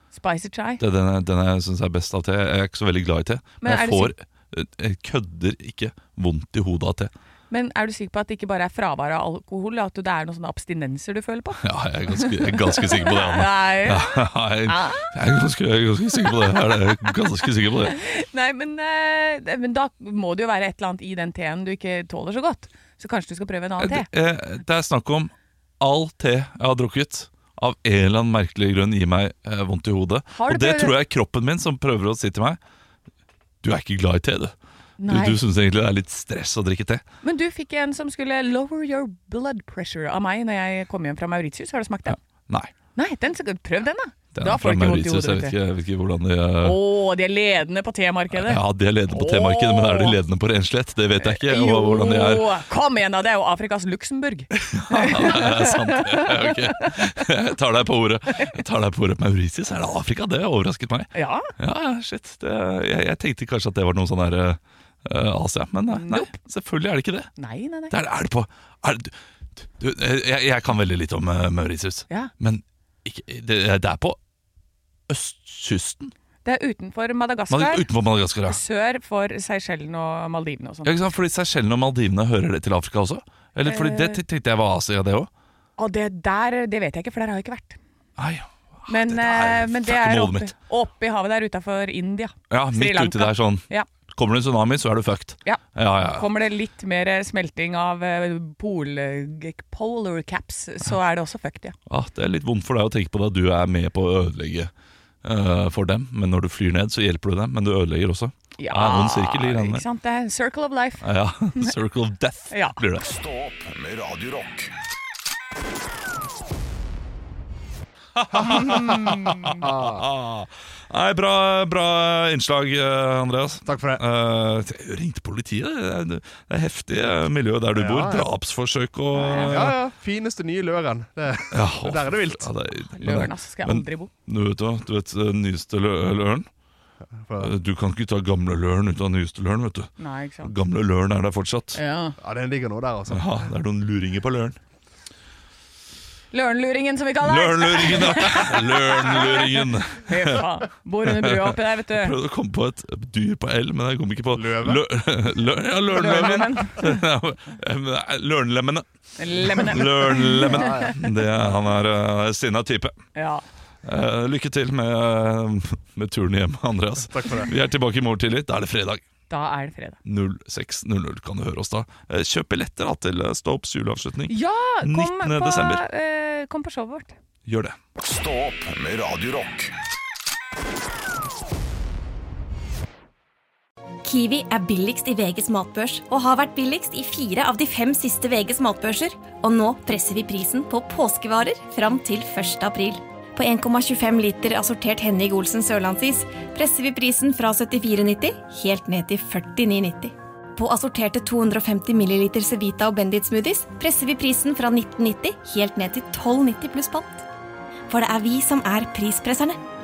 Spicy chai? Det er den, jeg- den jeg syns er best av te. Jeg er ikke så veldig glad i te, men, Men er jeg du får eh, jeg kødder ikke vondt i hodet av te. Men er du sikker på at det ikke bare er fravær av alkohol, at det er noen sånne abstinenser du føler på? Ja, jeg er ganske, jeg er ganske sikker på det, Anne. Nei, Ja, jeg, jeg, er ganske, jeg er ganske sikker på det. Jeg er det- ganske sikker på det. Nei men, eh, det- men da må det jo være et eller annet i den teen du ikke tåler så godt. Så kanskje du skal prøve en annen te? Det, eh, det er snakk om all te jeg har drukket av en eller annen merkelig grunn gir meg eh, vondt i hodet. Har du Og det prøvd- tror jeg er kroppen min som prøver å si til meg Du er ikke glad i te, du. Du, Nei. du syns egentlig det er litt stress å drikke te. Men du fikk en som skulle lower your blood pressure av meg når jeg kom hjem fra Mauritius. Har du smakt den? Nei. Nei, den, skal- prøv den, da. Det da er fra får du ikke vondt i Mauritius. Jeg vet hodet. vet du. ikke, jeg vet ikke hvordan de eh, Å, de er ledende på temarkedet. Ja, de er ledende på temarkedet, men er de Åh. ledende på renslighet? Det vet jeg ikke. Og hvordan de er Jo, Kom igjen, da! Det er jo Afrikas Luxembourg. Det er sant. det. Ok. Jeg tar deg på ordet. Jeg tar deg på ordet Mauritius, er det Afrika? Det overrasket meg. Ja. Ja, shit. Det, jeg, jeg tenkte kanskje at det var noe sånn her eh, Asia, men nei, nei, selvfølgelig er det ikke det. Nei, nei, nei. Det er, er det på er, det- du, du, jeg, jeg kan veldig litt om eh, Mauritius, Ja. men ikke, det, det er på østkysten. Det er utenfor Madagaskar. Mad- Utenfor Madagaskar, ja. Sør for Seychellene og Maldivene og sånn. Ja, ikke sant? Fordi Seychellen og Maldivene hører det til Afrika også? Eller fordi Det Eh. te- tenkte jeg var Asia, det òg. Og det der, det vet jeg ikke, for der har jeg ikke vært. Men Dette det, Ah, er men det fucking er hodet oppi, mitt. oppi havet der utafor India. Ja, Sri midt uti Lanka. der sånn. Ja. Kommer det en tsunami, så er du fucked. Ja. Ja, ja. Kommer det litt mer smelting av eh, pol, eh, polar caps, så er det også fucked, ja. Ah, det er litt vondt for deg å tenke på det at du er med på å ødelegge eh, for dem. Men når du flyr ned, så hjelper du dem, men du ødelegger også. Ja, Det er noen Ah, sirkel i greiene der. ikke sant? Det er en circle of life. Ah, ja. Circle of death Ja. blir det. Stå opp med Radio Rock. Ah. Nei, bra, bra innslag, eh, Andreas. Takk for det. Eh, jeg ringte politiet. Det er, det er heftig eh, miljø der du bor. ja. Drapsforsøk og Ja, ja. Fineste nye Løren. Det. Ja, Der er det vilt. Ja, det, men det- Løren, altså, skal jeg men- aldri bo. Du vet hva, du vet eh, nyeste lø løren Eh, Du kan ikke ta gamle løren ut av nyeste løren, vet du Nei, ikke sant. Gamle løren er der fortsatt Ja. Ja, den ligger nå der, altså. Ja, det er noen luringer på løren Lørenluringen, som vi kaller det. Lørenluringen, ja Lørenluringen Fy faen. Bor under brua oppi der, vet du. Prøvde å komme på et dyr på L, men jeg kom ikke på Løve? Lø lø ja, lørenløven Ja, men, eh, Lørenlemmene Lemmene. Lørenlemmene Det er, Han er eh, sinna type Ja. Eh, Lykke til med, eh, med turen hjem, Andreas Takk for det. Vi er tilbake i morgen tidlig, da er det fredag Da er det fredag. 06.00 kan du høre oss da. Eh, Kjøp billetter da, til eh, Stopes juleavslutning. Ja, 19. kom på, desember. eh, kom på showet vårt. Gjør det. Stå opp med Radio Rock. Kiwi er billigst i VGs matbørs og har vært billigst i fire av de fem siste VGs matbørser. Og nå presser vi prisen på påskevarer fram til 1. april. På 1,25 liter assortert Henning Olsen sørlandsis presser vi prisen fra 74,90 helt ned til 49,90. På assorterte 250 ml Cevita og Bendit smoothies presser vi prisen fra 1990 helt ned til 12,90 pluss pant. For det er vi som er prispresserne.